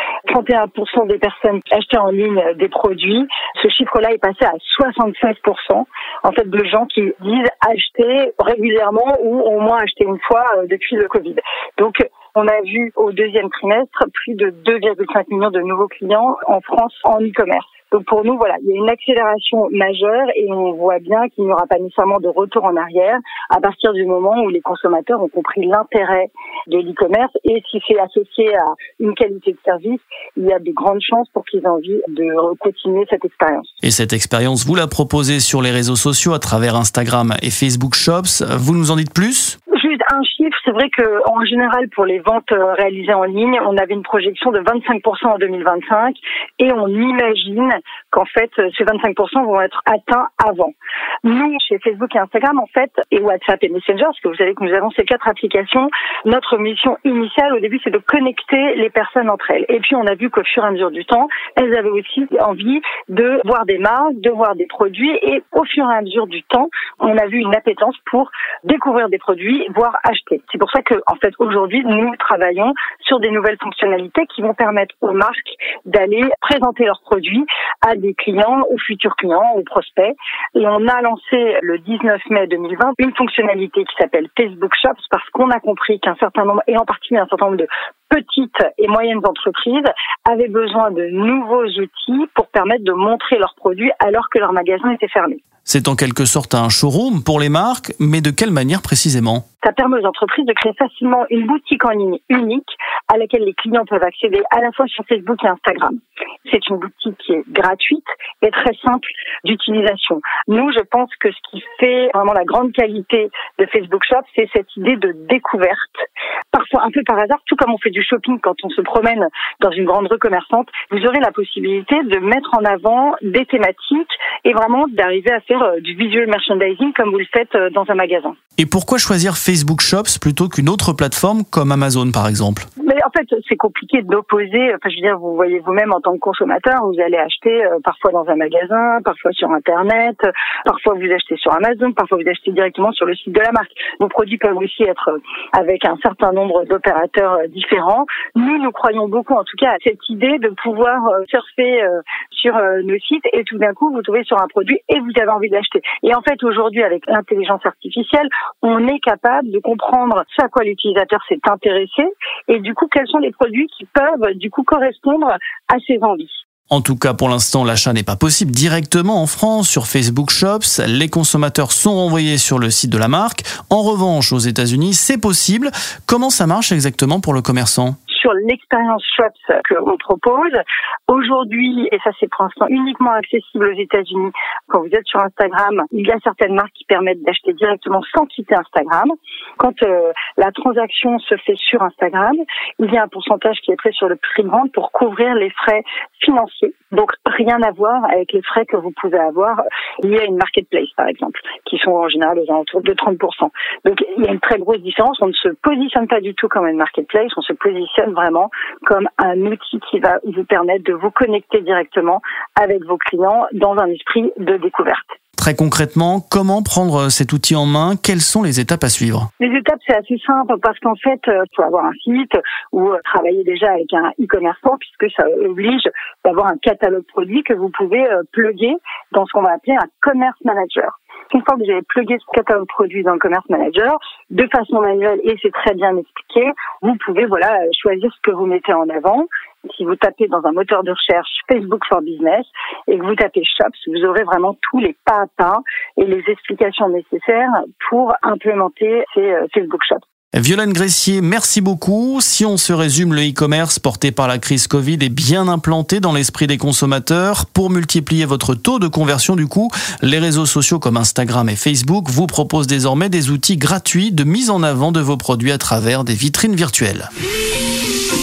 31% des personnes achetaient en ligne des produits. Ce chiffre-là est passé à 76% en fait de gens qui disent acheter régulièrement ou au moins acheter une fois euh, depuis le Covid. Donc on a vu au deuxième trimestre plus de 2,5 millions de nouveaux clients en France en e-commerce. Donc pour nous, voilà, il y a une accélération majeure et on voit bien qu'il n'y aura pas nécessairement de retour en arrière à partir du moment où les consommateurs ont compris l'intérêt de l'e-commerce et si c'est associé à une qualité de service, il y a de grandes chances pour qu'ils aient envie de continuer cette expérience. Et cette expérience, vous la proposez sur les réseaux sociaux à travers Instagram et Facebook Shops. Vous nous en dites plus? Un chiffre, c'est vrai que en général pour les ventes euh, réalisées en ligne, on avait une projection de 25% en 2025 et on imagine qu'en fait ces 25% vont être atteints avant. Nous, chez Facebook et Instagram, en fait, et WhatsApp et Messenger, parce que vous savez que nous avons ces quatre applications, notre mission initiale au début, c'est de connecter les personnes entre elles. Et puis on a vu qu'au fur et à mesure du temps, elles avaient aussi envie de voir des marques, de voir des produits, et au fur et à mesure du temps, on a vu une appétence pour découvrir des produits, C'est pour ça que, fait, aujourd'hui, nous travaillons sur des nouvelles fonctionnalités qui vont permettre aux marques d'aller présenter leurs produits à des clients, aux futurs clients, aux prospects. Et on a lancé le 19 mai 2020 une fonctionnalité qui s'appelle Facebook Shops parce qu'on a compris qu'un certain nombre, et en particulier un certain nombre de petites et moyennes entreprises avaient besoin de nouveaux outils pour permettre de montrer leurs produits alors que leur magasin était fermé. C'est en quelque sorte un showroom pour les marques, mais de quelle manière précisément? Ça permet aux entreprises de créer facilement une boutique en ligne unique à laquelle les clients peuvent accéder à la fois sur Facebook et Instagram. C'est une boutique qui est gratuite et très simple d'utilisation. Nous, je pense que ce qui fait vraiment la grande qualité de Facebook Shop, c'est cette idée de découverte. Parfois, un peu par hasard, tout comme on fait du shopping quand on se promène dans une grande rue commerçante, vous aurez la possibilité de mettre en avant des thématiques et vraiment d'arriver à faire euh, du visual merchandising comme vous le faites euh, dans un magasin. Et pourquoi choisir Facebook? Shops plutôt qu'une autre plateforme comme Amazon par exemple Mais en fait, c'est compliqué d'opposer. Enfin, je veux dire, vous voyez vous-même en tant que consommateur, vous allez acheter euh, parfois dans un magasin, parfois sur Internet, parfois vous achetez sur Amazon, parfois vous achetez directement sur le site de la marque. Vos produits peuvent aussi être avec un certain nombre d'opérateurs différents. Nous, nous croyons beaucoup, en tout cas, à cette idée de pouvoir surfer sur nos sites et tout d'un coup, vous trouvez sur un produit et vous avez envie d'acheter. Et en fait, aujourd'hui, avec l'intelligence artificielle, on est capable de comprendre ce à quoi l'utilisateur s'est intéressé et du coup, quels sont les produits qui peuvent du coup correspondre à ses envies. En tout cas, pour l'instant, l'achat n'est pas possible directement en France sur Facebook Shops. Les consommateurs sont renvoyés sur le site de la marque. En revanche, aux États-Unis, c'est possible. Comment ça marche exactement pour le commerçant? Sur l'expérience Shops qu'on propose. Aujourd'hui, et ça c'est pour l'instant uniquement accessible aux États-Unis, quand vous êtes sur Instagram, il y a certaines marques qui permettent d'acheter directement sans quitter Instagram. Quand euh, la transaction se fait sur Instagram, il y a un pourcentage qui est pris sur le prix de pour couvrir les frais financiers. Donc rien à voir avec les frais que vous pouvez avoir liés à une marketplace par exemple, qui sont en général aux alentours de 30%. Donc il y a une très grosse différence. On ne se positionne pas du tout comme une marketplace, on se positionne vraiment comme un outil qui va vous permettre de vous connecter directement avec vos clients dans un esprit de découverte. Très concrètement, comment prendre cet outil en main? Quelles sont les étapes à suivre? Les étapes, c'est assez simple parce qu'en fait, il faut avoir un site ou euh, travailler déjà avec un e-commerçant puisque ça oblige d'avoir un catalogue produit que vous pouvez euh, plugger dans ce qu'on va appeler un commerce manager. Une fois que avez plugué ce catalogue produit dans le commerce manager, de façon manuelle, et c'est très bien expliqué, vous pouvez voilà choisir ce que vous mettez en avant si vous tapez dans un moteur de recherche Facebook for Business et que vous tapez Shops, vous aurez vraiment tous les pas à pas et les explications nécessaires pour implémenter ces euh, Facebook Shops. Violaine Gressier, merci beaucoup. Si on se résume, le e-commerce porté par la crise Covid est bien implanté dans l'esprit des consommateurs. Pour multiplier votre taux de conversion du coup, les réseaux sociaux comme Instagram et Facebook vous proposent désormais des outils gratuits de mise en avant de vos produits à travers des vitrines virtuelles.